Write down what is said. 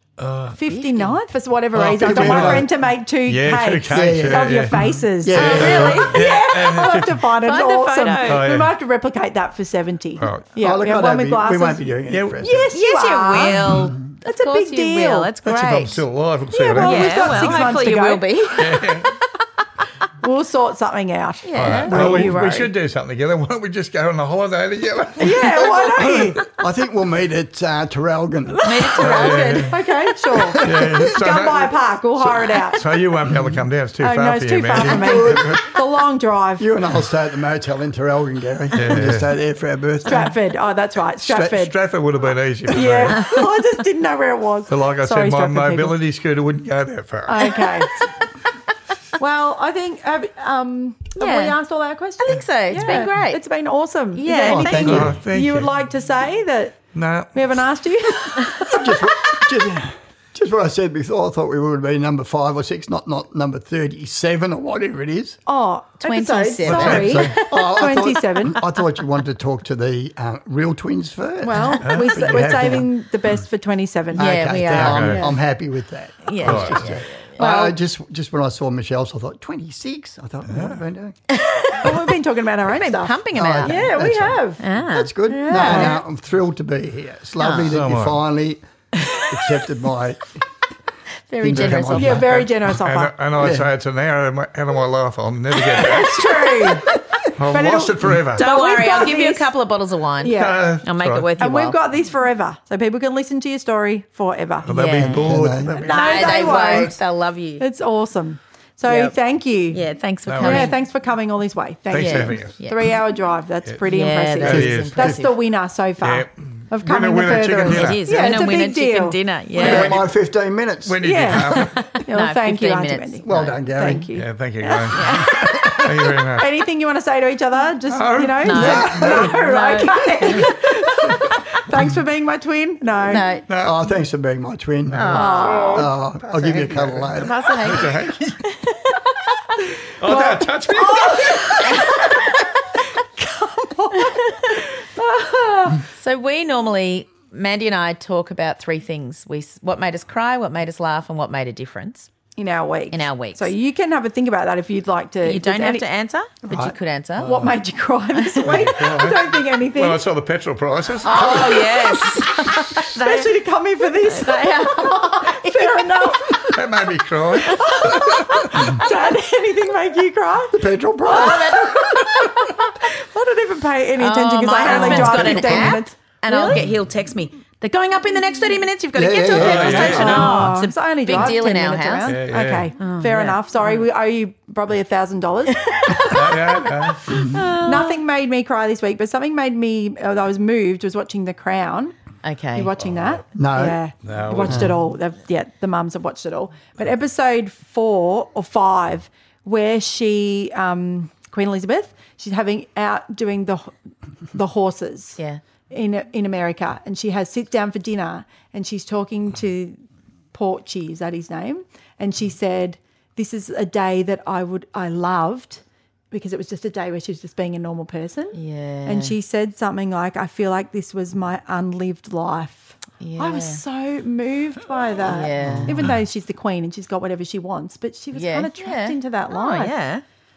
59th for whatever Uh, Oh, reason. I got my 59th. friend to make two Yeah, two cakes cakes, yeah, of yeah. your faces. Yeah, yeah, yeah. Yeah, and I'll have to find it. It's Find the awesome. photo. Oh, We yeah. might have to replicate that for 70. All right. Yeah, oh, look, we I have don't one with be, we glasses. won't be doing it. Yeah, for us. yes, Yes, you you are. will. That's a Of course big you deal. will. That's great. That's if I'm still alive. We'll see Yeah, what well, happens. We've got well, six months hopefully to you go. will be. We'll sort something out. All Yeah. right. Well, Don't we, you we worry. should do something together. Why don't we just go on a holiday together? Yeah, why don't you? I think we'll meet at uh, Terralgan. Okay, sure. Oh, Yeah, so, Don't buy a that, park. We'll hire it out. so you won't be able to come down. It's too Oh, far no, for it's you, too far man. for me. It's a long drive. You and I'll stay at the motel in Terralgan, Gary. and just stay there for our birthday. Stratford. Oh, that's right. Stra- Stratford. Stratford would have been easier. For Me. yeah. Oh, I just didn't know where it was. But like I Sorry, said, my Stratford Uh, people. mobility scooter wouldn't go that far. Okay. well, I think have, um, have we Yeah. asked all our questions? I think so. It's been great. It's been awesome. Is Yeah, there thank anything you. you, Oh, thank you would you. like to say that no. we haven't asked you? just, just, just what I said before, I thought we would be number five or six, not not number thirty-seven or whatever it is. Oh, episode, 27. Sorry. So- oh, I thought- 27. I thought you wanted to talk to the uh, real twins first. Well, we, you we're have saving the best for 27. Yeah. okay, we then are. I'm, Okay. I'm happy with that. Yeah. All right. I Uh, just just when I saw Michelle's, I thought twenty six. I thought, "Oh, what have I been doing? Well, we've been talking about our own stuff. Pumping them Oh, out. okay. Yeah, we That's right. have. That's good. No, no, I'm thrilled to be here. It's lovely that so you am I. finally accepted my. Very Didn't generous come of on. you. Yeah, very generous And, offer. and I say it's an hour of my, out of my life. I'll never get back. It's true. I've But lost it'll- it forever. Don't But we've worry, got I'll give you a these- couple of bottles of wine. Yeah. Uh, I'll make sorry. it worth your and we've while. got these forever, so people can listen to your story forever. They'll Yeah. be bored. No, They'll be- No, No, they they won't. won't. They'll love you. It's awesome. So Yep. thank you. Yeah, thanks for No coming. Yeah, thanks for coming all this way. Thank Thanks for you. having us. Yeah. Three hour drive. That's pretty Yeah, impressive. that It is. is That's impressive. the winner so far Yep. of coming Winner, winner, the further. chicken dinner. It is. Yeah, winner, it's a winner, big chicken deal. dinner. What Yeah. about my fifteen minutes? When did Yeah. you come? Well, No, thank you, 15 Auntie minutes. Wendy. well done, Gary. Thank you. Yeah, thank you, Graham. thank you very much. Anything you want to say to each other? Just No. you know, No. No, okay. Thanks for being my twin. No, No. Oh, thanks for being my twin. Oh, I'll give you a cuddle later. Pass the hand. Oh, don't touch me. So we normally, Mandy and I talk about three things. We s- What made us cry, what made us laugh, and what made a difference. in our week. In our weeks. So you can have a think about that if you'd like to. You if there's don't have any- to answer, but you could answer. What made you cry this week? I don't think anything. When I saw the petrol prices. Oh, yes. Especially to come in for this. Fair enough. That made me cry. Dad, anything make you cry? Petrol Oh, price. I don't even pay any attention Oh, because my I only husband's drive got an 15 app, minutes. and I'll get, he'll text me. They're going up in the next 30 minutes. You've got Yeah, to get to yeah, a yeah, petrol yeah, station. yeah. Oh, it's a only big drive deal 10 in our minutes house. Oh, around. Yeah, yeah. Okay, fair enough. Sorry, we owe you probably a thousand dollars. No, no, no. Oh. Nothing made me cry this week, but something made me. uh, I was moved. Was watching The Crown. Okay. You watching that? No. Yeah. No, you watched it all. They've, yeah, the mums have watched it all. But episode four or five, where she, um, Queen Elizabeth, she's having out doing the the horses. Yeah. In in America, and she has sits down for dinner, and she's talking to Porchy, is that his name? And she said, "This is a day that I would I loved." Because it was just a day where she was just being a normal person. Yeah. And she said something like, I feel like this was my unlived life. I was so moved by that. Yeah. Even though she's the queen and she's got whatever she wants, but she was Yeah. kind of trapped Yeah. into that Oh, life. yeah.